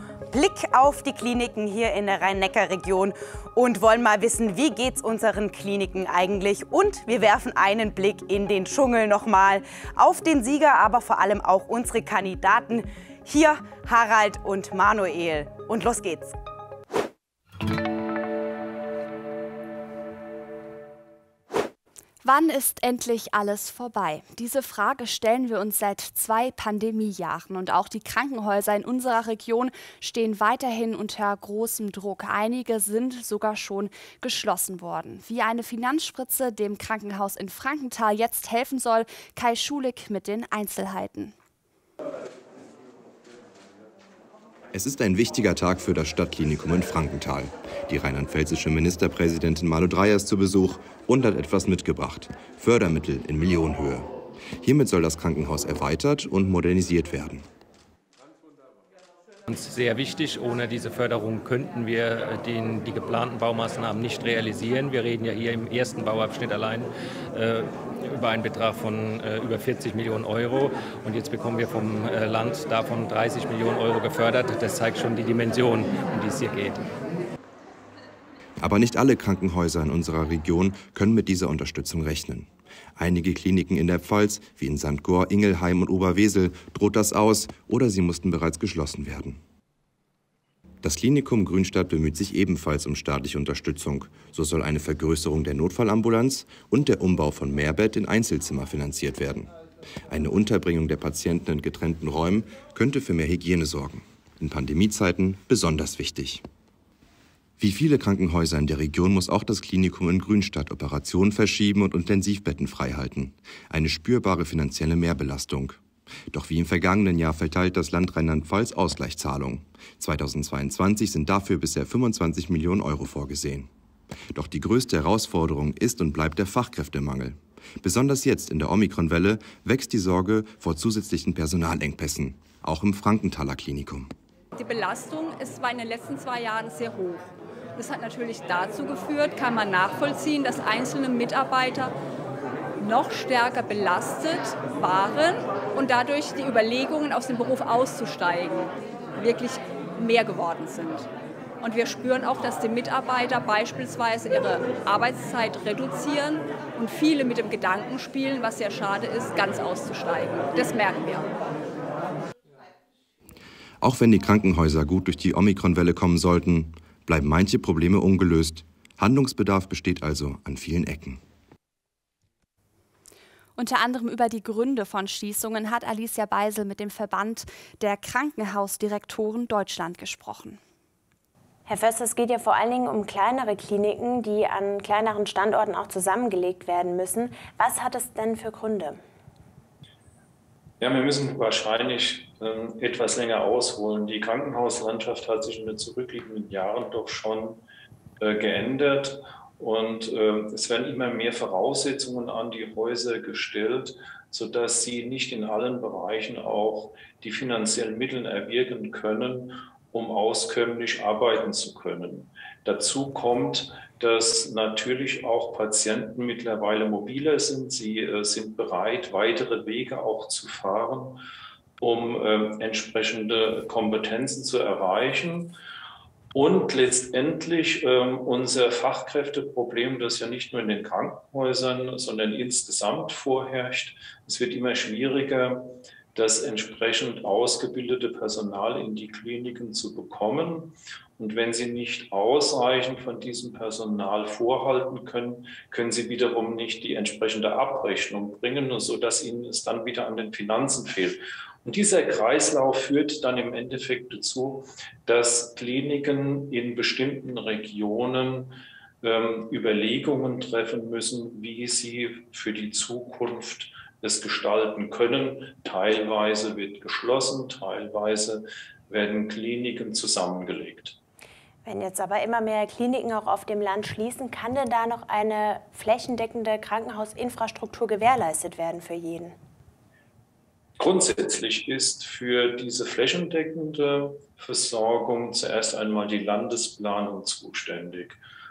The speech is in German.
Blick auf die Kliniken hier in der Rhein-Neckar-Region und wollen mal wissen, wie geht es unseren Kliniken eigentlich. Und wir werfen einen Blick in den Dschungel nochmal auf den Sieger, aber vor allem auch unsere Kandidaten. Hier Harald und Manuel. Und los geht's. Wann ist endlich alles vorbei? Diese Frage stellen wir uns seit zwei Pandemiejahren und auch die Krankenhäuser in unserer Region stehen weiterhin unter großem Druck. Einige sind sogar schon geschlossen worden. Wie eine Finanzspritze dem Krankenhaus in Frankenthal jetzt helfen soll, Kai Schulig mit den Einzelheiten. Es ist ein wichtiger Tag für das Stadtklinikum in Frankenthal. Die rheinland-pfälzische Ministerpräsidentin Malu Dreyer ist zu Besuch und hat etwas mitgebracht. Fördermittel in Millionenhöhe. Hiermit soll das Krankenhaus erweitert und modernisiert werden. Uns sehr wichtig. Ohne diese Förderung könnten wir äh, den, die geplanten Baumaßnahmen nicht realisieren. Wir reden ja hier im ersten Bauabschnitt allein äh, über einen Betrag von äh, über 40 Millionen Euro. Und jetzt bekommen wir vom äh, Land davon 30 Millionen Euro gefördert. Das zeigt schon die Dimension, um die es hier geht. Aber nicht alle Krankenhäuser in unserer Region können mit dieser Unterstützung rechnen. Einige Kliniken in der Pfalz, wie in St. Goar, Ingelheim und Oberwesel, droht das aus oder sie mussten bereits geschlossen werden. Das Klinikum Grünstadt bemüht sich ebenfalls um staatliche Unterstützung. So soll eine Vergrößerung der Notfallambulanz und der Umbau von Mehrbett in Einzelzimmer finanziert werden. Eine Unterbringung der Patienten in getrennten Räumen könnte für mehr Hygiene sorgen. In Pandemiezeiten besonders wichtig. Wie viele Krankenhäuser in der Region muss auch das Klinikum in Grünstadt Operationen verschieben und Intensivbetten freihalten. Eine spürbare finanzielle Mehrbelastung. Doch wie im vergangenen Jahr verteilt das Land Rheinland-Pfalz Ausgleichszahlungen. 2022 sind dafür bisher 25 Millionen Euro vorgesehen. Doch die größte Herausforderung ist und bleibt der Fachkräftemangel. Besonders jetzt in der Omikron-Welle wächst die Sorge vor zusätzlichen Personalengpässen, auch im Frankenthaler Klinikum. Die Belastung ist war in den letzten zwei Jahren sehr hoch. Das hat natürlich dazu geführt, kann man nachvollziehen, dass einzelne Mitarbeiter noch stärker belastet waren und dadurch die Überlegungen, aus dem Beruf auszusteigen, wirklich mehr geworden sind. Und wir spüren auch, dass die Mitarbeiter beispielsweise ihre Arbeitszeit reduzieren und viele mit dem Gedanken spielen, was sehr schade ist, ganz auszusteigen. Das merken wir. Auch wenn die Krankenhäuser gut durch die Omikron-Welle kommen sollten, bleiben manche Probleme ungelöst. Handlungsbedarf besteht also an vielen Ecken. Unter anderem über die Gründe von Schließungen hat Alicia Beisel mit dem Verband der Krankenhausdirektoren Deutschland gesprochen. Herr Förster, es geht ja vor allen Dingen um kleinere Kliniken, die an kleineren Standorten auch zusammengelegt werden müssen. Was hat es denn für Gründe? Ja, wir müssen wahrscheinlich äh, etwas länger ausholen. Die Krankenhauslandschaft hat sich in den zurückliegenden Jahren doch schon äh, geändert und äh, es werden immer mehr Voraussetzungen an die Häuser gestellt, sodass sie nicht in allen Bereichen auch die finanziellen Mittel erwirken können, um auskömmlich arbeiten zu können. Dazu kommt, dass natürlich auch Patienten mittlerweile mobiler sind. Sie äh, sind bereit, weitere Wege auch zu fahren, um äh, entsprechende Kompetenzen zu erreichen. Und letztendlich ähm, unser Fachkräfteproblem, das ja nicht nur in den Krankenhäusern, sondern insgesamt vorherrscht. Es wird immer schwieriger, das entsprechend ausgebildete Personal in die Kliniken zu bekommen. Und wenn Sie nicht ausreichend von diesem Personal vorhalten können, können Sie wiederum nicht die entsprechende Abrechnung bringen, sodass Ihnen es dann wieder an den Finanzen fehlt. Und dieser Kreislauf führt dann im Endeffekt dazu, dass Kliniken in bestimmten Regionen ähm, Überlegungen treffen müssen, wie sie für die Zukunft es gestalten können. Teilweise wird geschlossen, teilweise werden Kliniken zusammengelegt. Wenn jetzt aber immer mehr Kliniken auch auf dem Land schließen, kann denn da noch eine flächendeckende Krankenhausinfrastruktur gewährleistet werden für jeden? Grundsätzlich ist für diese flächendeckende Versorgung zuerst einmal die Landesplanung zuständig.